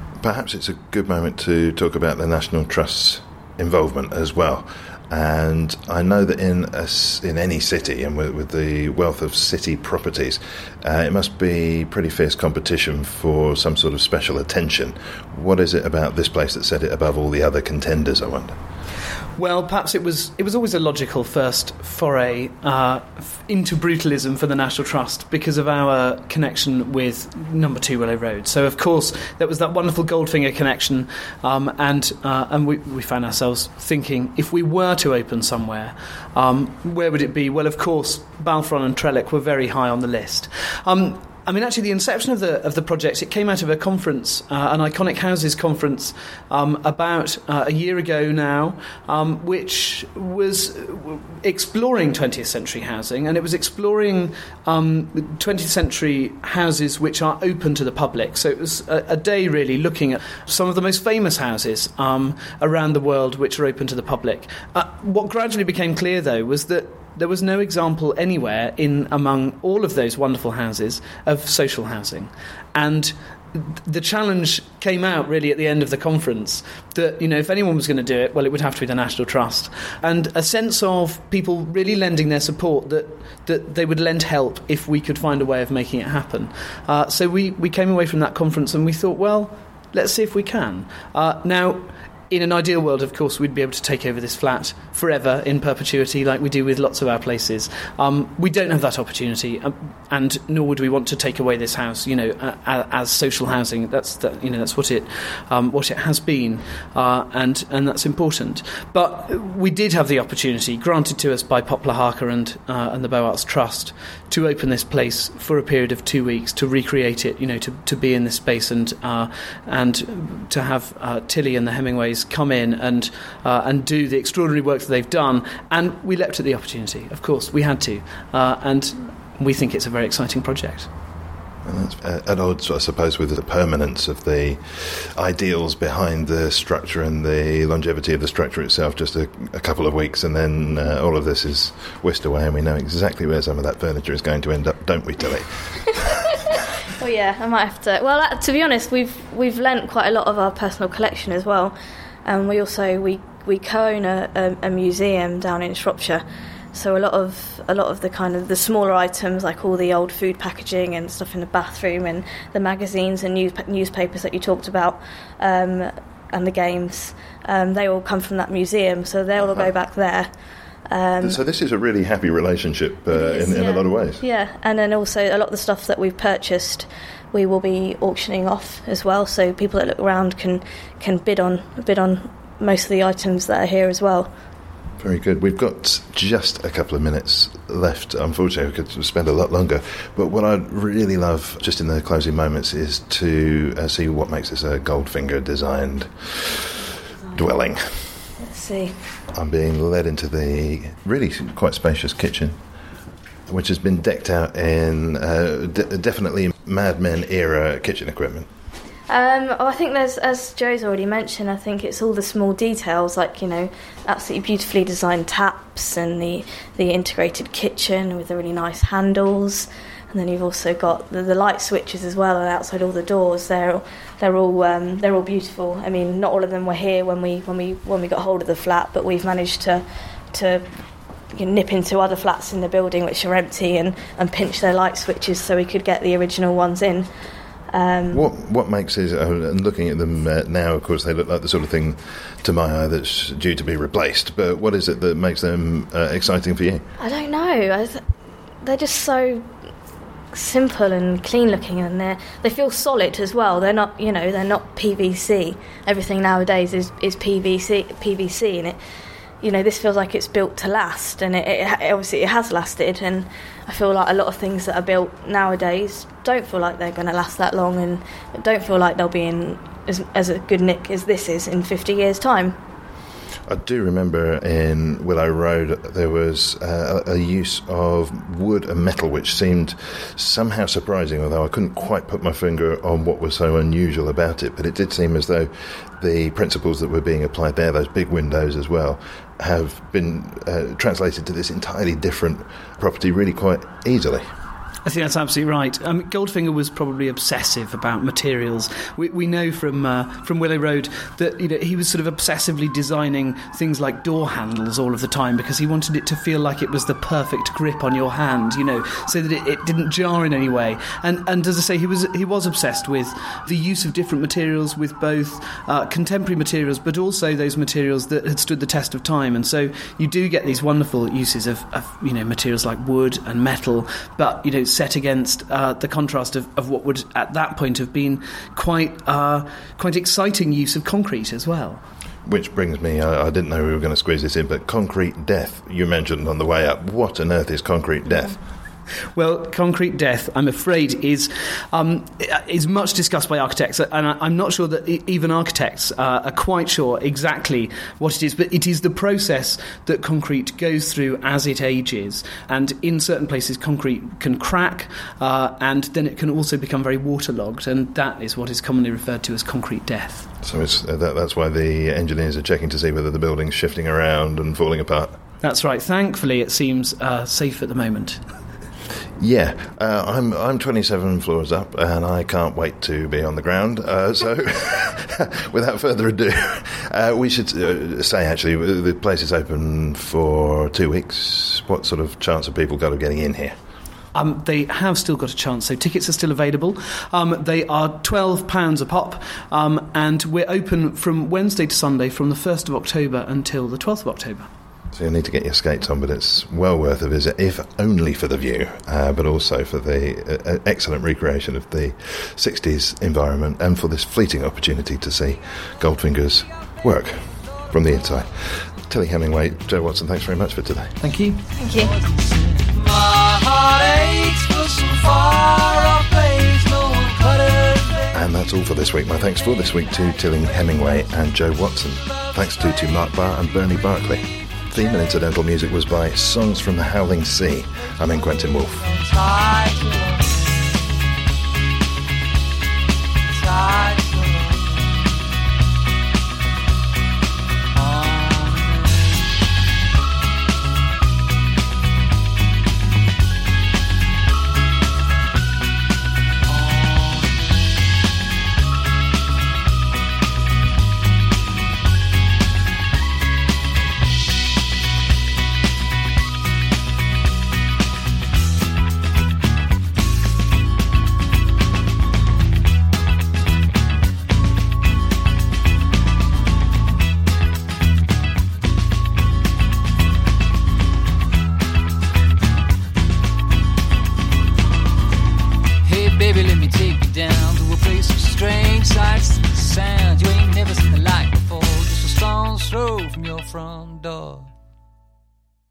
Perhaps it's a good moment to talk about the National Trust's involvement as well. And I know that in a in any city, and with, with the wealth of city properties, uh, it must be pretty fierce competition for some sort of special attention. What is it about this place that set it above all the other contenders? I wonder. Well, perhaps it was it was always a logical first foray uh, into brutalism for the National Trust because of our connection with Number Two Willow Road. So, of course, there was that wonderful Goldfinger connection, um, and uh, and we, we found ourselves thinking if we were to open somewhere, um, where would it be? Well, of course, Balfron and Trellick were very high on the list. Um, I mean, actually, the inception of the of the project it came out of a conference, uh, an iconic houses conference, um, about uh, a year ago now, um, which was uh, exploring 20th century housing, and it was exploring um, 20th century houses which are open to the public. So it was a, a day really looking at some of the most famous houses um, around the world which are open to the public. Uh, what gradually became clear, though, was that there was no example anywhere in among all of those wonderful houses of social housing. And the challenge came out really at the end of the conference that you know if anyone was going to do it well it would have to be the national trust. And a sense of people really lending their support that that they would lend help if we could find a way of making it happen. Uh, so we we came away from that conference and we thought well let's see if we can. Uh, now in an ideal world, of course, we'd be able to take over this flat forever in perpetuity, like we do with lots of our places. Um, we don't have that opportunity, um, and nor would we want to take away this house, you know, uh, as social housing. That's that, you know, that's what it um, what it has been, uh, and and that's important. But we did have the opportunity granted to us by Poplar HARCA and uh, and the Bow Arts Trust to open this place for a period of two weeks to recreate it, you know, to, to be in this space and uh, and to have uh, Tilly and the Hemingways come in and uh, and do the extraordinary work that they've done. And we leapt at the opportunity. Of course, we had to, uh, and we think it's a very exciting project. And that's uh, at odds, I suppose, with the permanence of the ideals behind the structure and the longevity of the structure itself. Just a, a couple of weeks, and then uh, all of this is whisked away, and we know exactly where some of that furniture is going to end up, don't we, Tilly? Oh yeah, I might have to. Well, uh, to be honest, we've we've lent quite a lot of our personal collection as well, and we also we we co-own a, a, a museum down in Shropshire. So a lot of a lot of the kind of the smaller items, like all the old food packaging and stuff in the bathroom, and the magazines and news, newspapers that you talked about, um, and the games, um, they all come from that museum. So they'll all go back there. Um, so this is a really happy relationship uh, is, in, in a lot of ways. Yeah, and then also a lot of the stuff that we've purchased, we will be auctioning off as well. So people that look around can can bid on bid on most of the items that are here as well. Very good. We've got just a couple of minutes left. Unfortunately, we could spend a lot longer. But what I'd really love, just in the closing moments, is to uh, see what makes this a Goldfinger designed dwelling. Let's see. I'm being led into the really quite spacious kitchen, which has been decked out in uh, d- definitely Mad Men era kitchen equipment. Um, oh, I think there's, as Joe's already mentioned, I think it's all the small details, like you know, absolutely beautifully designed taps and the the integrated kitchen with the really nice handles, and then you've also got the, the light switches as well, and outside all the doors. They're they're all um, they're all beautiful. I mean, not all of them were here when we when we when we got hold of the flat, but we've managed to to you know, nip into other flats in the building which are empty and, and pinch their light switches so we could get the original ones in. Um, What what makes it? Uh, and looking at them uh, now, of course, they look like the sort of thing, to my eye, that's due to be replaced. But what is it that makes them uh, exciting for you? I don't know. I th- they're just so simple and clean looking, and they they feel solid as well. They're not, you know, they're not PVC. Everything nowadays is is PVC, PVC, and it, you know, this feels like it's built to last, and it, it, obviously it has lasted. And I feel like a lot of things that are built nowadays don't feel like they're going to last that long, and don't feel like they'll be in as, as a good nick as this is in 50 years' time. I do remember in Willow Road there was uh, a use of wood and metal which seemed somehow surprising, although I couldn't quite put my finger on what was so unusual about it. But it did seem as though the principles that were being applied there, those big windows as well, have been uh, translated to this entirely different property really quite easily. I think that's absolutely right. Um, Goldfinger was probably obsessive about materials. We, we know from uh, from Willow Road that you know he was sort of obsessively designing things like door handles all of the time because he wanted it to feel like it was the perfect grip on your hand, you know, so that it, it didn't jar in any way. And and as I say, he was he was obsessed with the use of different materials, with both uh, contemporary materials, but also those materials that had stood the test of time. And so you do get these wonderful uses of, of you know materials like wood and metal, but you know set against uh, the contrast of, of what would at that point have been quite uh, quite exciting use of concrete as well. Which brings me, I, I didn't know we were going to squeeze this in, but concrete death, you mentioned on the way up. What on earth is concrete death? Well, concrete death, I'm afraid, is um, is much discussed by architects, and I'm not sure that even architects uh, are quite sure exactly what it is. But it is the process that concrete goes through as it ages, and in certain places, concrete can crack, uh, and then it can also become very waterlogged, and that is what is commonly referred to as concrete death. So it's, uh, that, that's why the engineers are checking to see whether the building's shifting around and falling apart. That's right. Thankfully, it seems uh, safe at the moment. Yeah, uh, I'm I'm 27 floors up, and I can't wait to be on the ground. Uh, so, without further ado, uh, we should uh, say actually the place is open for two weeks. What sort of chance have people got of getting in here? Um, they have still got a chance, so tickets are still available. Um, they are £12 a pop, um, and we're open from Wednesday to Sunday from the 1st of October until the 12th of October. So you'll need to get your skates on, but it's well worth a visit, if only for the view, uh, but also for the uh, excellent recreation of the 60s environment and for this fleeting opportunity to see Goldfinger's work from the inside. Tilly Hemingway, Joe Watson, thanks very much for today. Thank you. Thank you. My heart aches for some far off place, no one cut it. And that's all for this week. My thanks for this week to Tilly Hemingway and Joe Watson. Thanks too to Mark Barr and Bernie Barkley. Theme and incidental music was by Songs from the Howling Sea. I'm N Quentin Woolf.